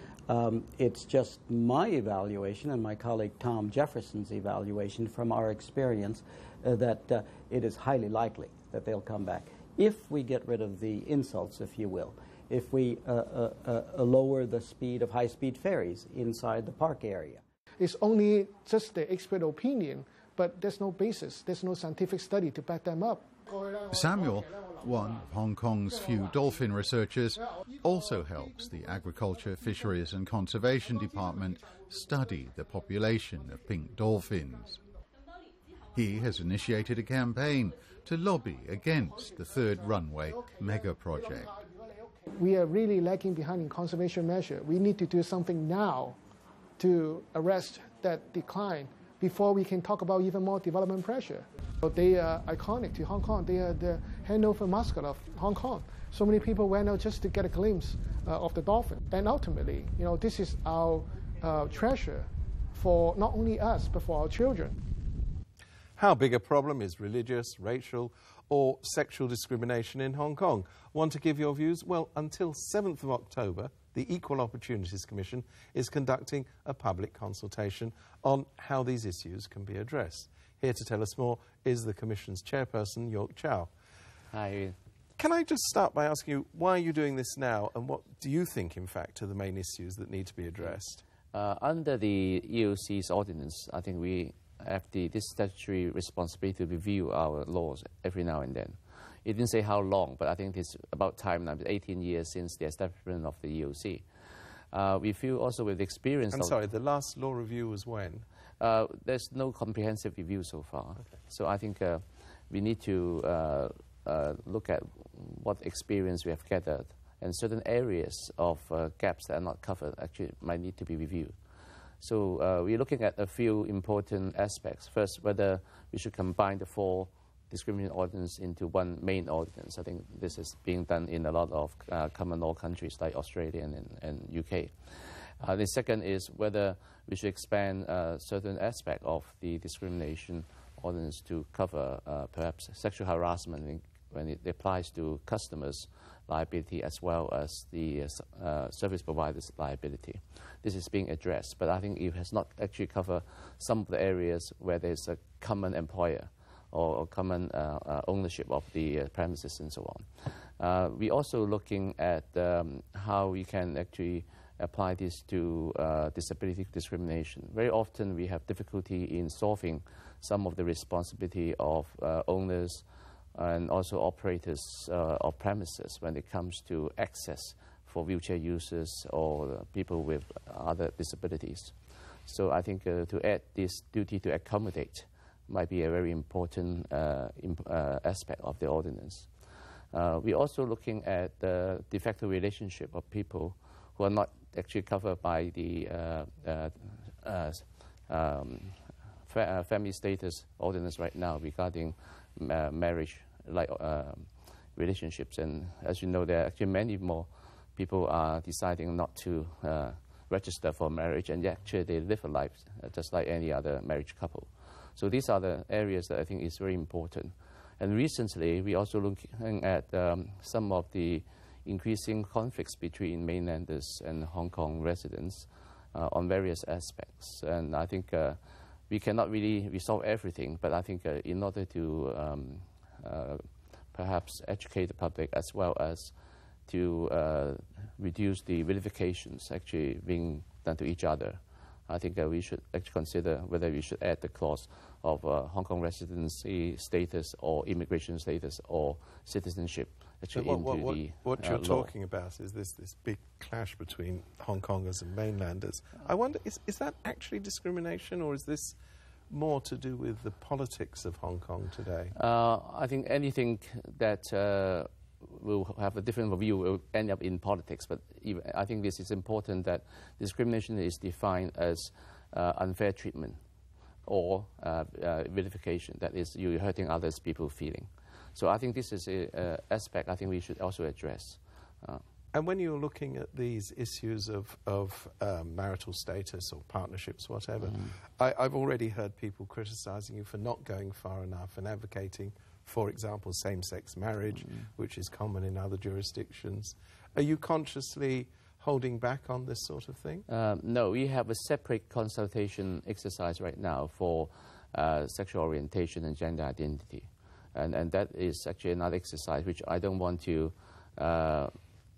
Um, it's just my evaluation and my colleague Tom Jefferson's evaluation from our experience uh, that uh, it is highly likely that they'll come back if we get rid of the insults, if you will, if we uh, uh, uh, lower the speed of high speed ferries inside the park area. It's only just the expert opinion, but there's no basis, there's no scientific study to back them up. Samuel, one of Hong Kong's few dolphin researchers, also helps the Agriculture, Fisheries and Conservation Department study the population of pink dolphins. He has initiated a campaign to lobby against the third runway mega project. We are really lagging behind in conservation measure. We need to do something now to arrest that decline before we can talk about even more development pressure. But they are iconic to Hong Kong. They are the Handover mascot of Hong Kong. So many people went out just to get a glimpse uh, of the dolphin. And ultimately, you know, this is our uh, treasure for not only us, but for our children. How big a problem is religious, racial, or sexual discrimination in Hong Kong? Want to give your views? Well, until 7th of October, the Equal Opportunities Commission is conducting a public consultation on how these issues can be addressed. Here to tell us more is the Commission's chairperson, York Chow. Hi. Can I just start by asking you, why are you doing this now, and what do you think, in fact, are the main issues that need to be addressed? Uh, under the EOC's ordinance, I think we have the, this statutory responsibility to review our laws every now and then. It didn't say how long, but I think it's about time now. It's 18 years since the establishment of the EOC. Uh, we feel also with the experience. I'm sorry, the last law review was when? Uh, there's no comprehensive review so far. Okay. So I think uh, we need to uh, uh, look at what experience we have gathered, and certain areas of uh, gaps that are not covered actually might need to be reviewed. So we're looking at a few important aspects. First, whether we should combine the four discrimination ordinance into one main ordinance. I think this is being done in a lot of uh, common law countries like Australia and, and UK. Uh, the second is whether we should expand uh, certain aspect of the discrimination ordinance to cover uh, perhaps sexual harassment when it applies to customers' liability as well as the uh, service providers' liability. This is being addressed, but I think it has not actually covered some of the areas where there's a common employer or, common uh, uh, ownership of the uh, premises and so on. we're also looking at um, how we can actually apply this to uh, disability discrimination. Very often we have difficulty in solving some of the responsibility of uh, owners and also operators uh, of premises when it comes to access for wheelchair users or people with other disabilities. So I think to add this duty to accommodate might be a very important uh, imp uh, aspect of the ordinance. Uh, we're also looking at the de facto relationship of people who are not actually covered by the um, fa family status ordinance right now regarding marriage like relationships. And as you know, there are actually many more people are deciding not to uh, register for marriage, and actually they live a life just like any other marriage couple. So these are the areas that I think is very important. And recently, we also looking at um, some of the increasing conflicts between mainlanders and Hong Kong residents uh, on various aspects. And I think uh, we cannot really resolve everything, but I think uh, in order to um, uh, perhaps educate the public as well as to uh, reduce the vilifications actually being done to each other, I think uh, we should actually consider whether we should add the clause of uh, Hong Kong residency status or immigration status or citizenship actually what, what, what, the What uh, you're law. talking about is this, this big clash between Hong Kongers and mainlanders. I wonder, is, is that actually discrimination or is this more to do with the politics of Hong Kong today? Uh, I think anything that uh, will have a different view will end up in politics. But even, I think this is important that discrimination is defined as uh, unfair treatment or uh, uh, vilification. That is, you're hurting others' people feeling. So I think this is an aspect I think we should also address. Uh, and when you're looking at these issues of, of um, marital status or partnerships, whatever, mm. I, I've already heard people criticising you for not going far enough and advocating for example, same sex marriage, mm. which is common in other jurisdictions. Are you consciously holding back on this sort of thing? Um, no, we have a separate consultation exercise right now for uh, sexual orientation and gender identity. And, and that is actually another exercise which I don't want to uh,